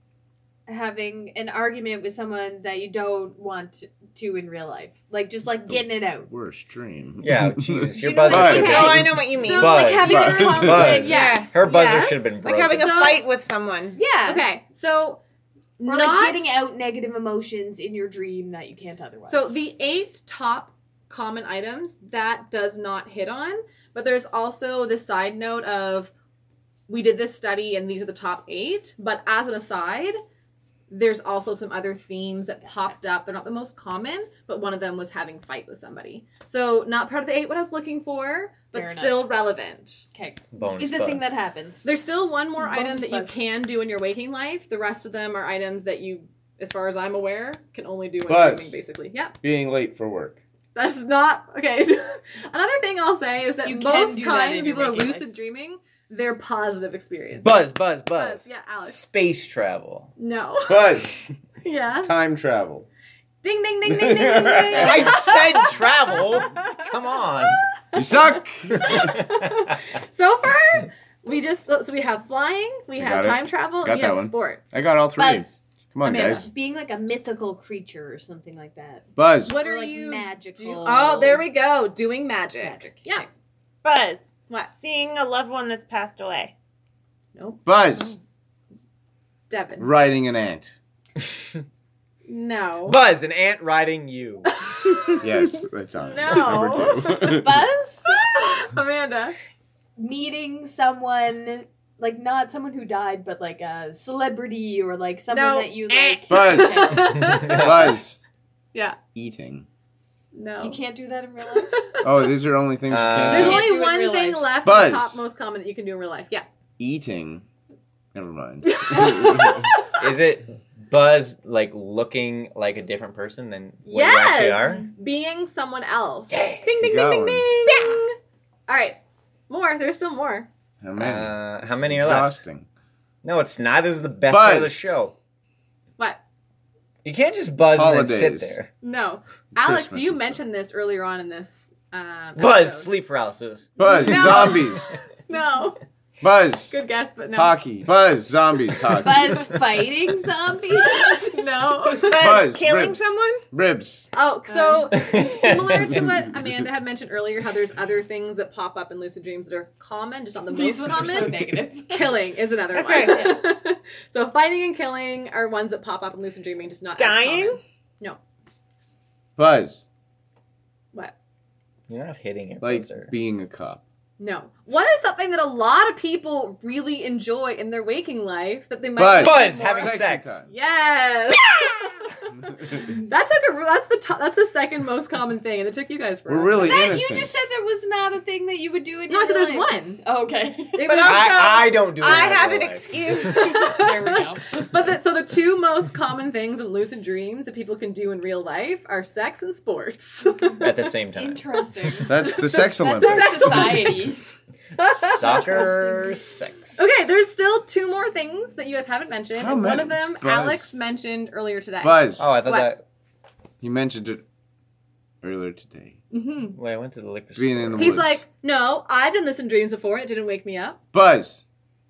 Having an argument with someone that you don't want to in real life. Like just like getting it out. Worst dream. Yeah, Jesus, your You know buzzer. what Buzz. you Oh, had? I know what you mean. So Buzz. like having Buzz. a conflict. Buzz. Yeah. Her buzzer Yes. should have been like broken. having a So- fight with someone. Yeah. Okay, so Or not like getting out negative emotions in your dream that you can't otherwise. So the eight top common items that does not hit on, but there's also the side note of we did this study and these are the top eight. But as an aside, there's also some other themes that popped up. They're not the most common, but one of them was having fight with somebody. So not part of the eight what I was looking for, but Fair enough. still relevant. okay. Bonus is the buzz. thing that happens. There's still one more item Bonus that you buzz. can do in your waking life. The rest of them are items that you, as far as I'm aware, can only do when Buzz. dreaming, basically. Yep. Being late for work. That's not okay. Another thing I'll say is that You can most do that times in your people are waking lucid dreaming, they're positive experience. Buzz, buzz, buzz. Buzz, yeah, Alex. Space travel. no. Buzz. yeah. Time travel. Ding ding ding ding ding ding. ding. I said travel. Come on. You suck. So far, we just so, so we have flying, we I have got it. time travel, Got we that have one. sports. I got all three. Buzz. Come on, Amanda. guys. Being like a mythical creature or something like that. Buzz. What Or are like you magical. do- oh, there we go. Doing magic. Magic. Yeah. Buzz. What? Seeing a loved one that's passed away. Nope. Buzz. Devin. Riding an ant. No. Buzz, an ant riding you. Yes, that's on. No. Number two. Buzz? Amanda. Meeting someone like not someone who died, but like a celebrity or like someone No. that you like. Buzz. Buzz. Yeah. Eating. no. You can't do that in real life. Oh, these are only things you Uh, can't There's do. Can't do it only in one real thing life. left, Buzz. the top most common that you can do in real life. Yeah. Eating. Never mind. Is it Buzz like looking like a different person than what you actually yes, are? being someone else. Ding ding ding Got ding one. ding. All right, more. There's still more. How many? Uh, This how is many are left? exhausting. No, it's not. This is the best part of the Buzz. show. What? You can't just buzz and then Holidays. sit there. No, Alex, Christmas you and mentioned this earlier on in this. Um, Buzz, episode. sleep paralysis. Buzz, No. zombies. No, Buzz, good guess, but no. hockey. Buzz, zombies, hockey. Buzz fighting zombies. No. Buzz, Buzz, killing ribs. someone. Ribs. Oh, so similar Similar to what Amanda had mentioned earlier, how there's other things that pop up in lucid dreams that are common, just not the These most ones are so common. negative. killing is another Okay. one. so fighting and killing are ones that pop up in lucid dreaming, just not as Dying? common. Buzz, What? You're not hitting it, like buzzer. being a cop. No. What is something that a lot of people really enjoy in their waking life that they might Buzz. enjoy Buzz, more? having Sexy sex. time. Yes. that took a. That's the to that's the second most common thing, and it took you guys for. We're really That innocent. you just said there was not a thing that you would do in no. your So there's life. one. Oh, okay. It But was- I- Also, I, I don't do it. I in have real an life. excuse. there we go. but the, so the two most common things in lucid dreams that people can do in real life are sex and sports. At the same time. Interesting. That's the sex That's Olympics. our society. Soccer, sex. Okay, there's still two more things that you guys haven't mentioned. How and one many? of them Buzz. Alex mentioned earlier today. Buzz. Oh, I thought What? that. You mentioned it earlier today. Mm-hmm. Mhm. Wait, I went to the liquor store. Being in the He's woods. like, no, I've done this in dreams before. It didn't wake me up. Buzz.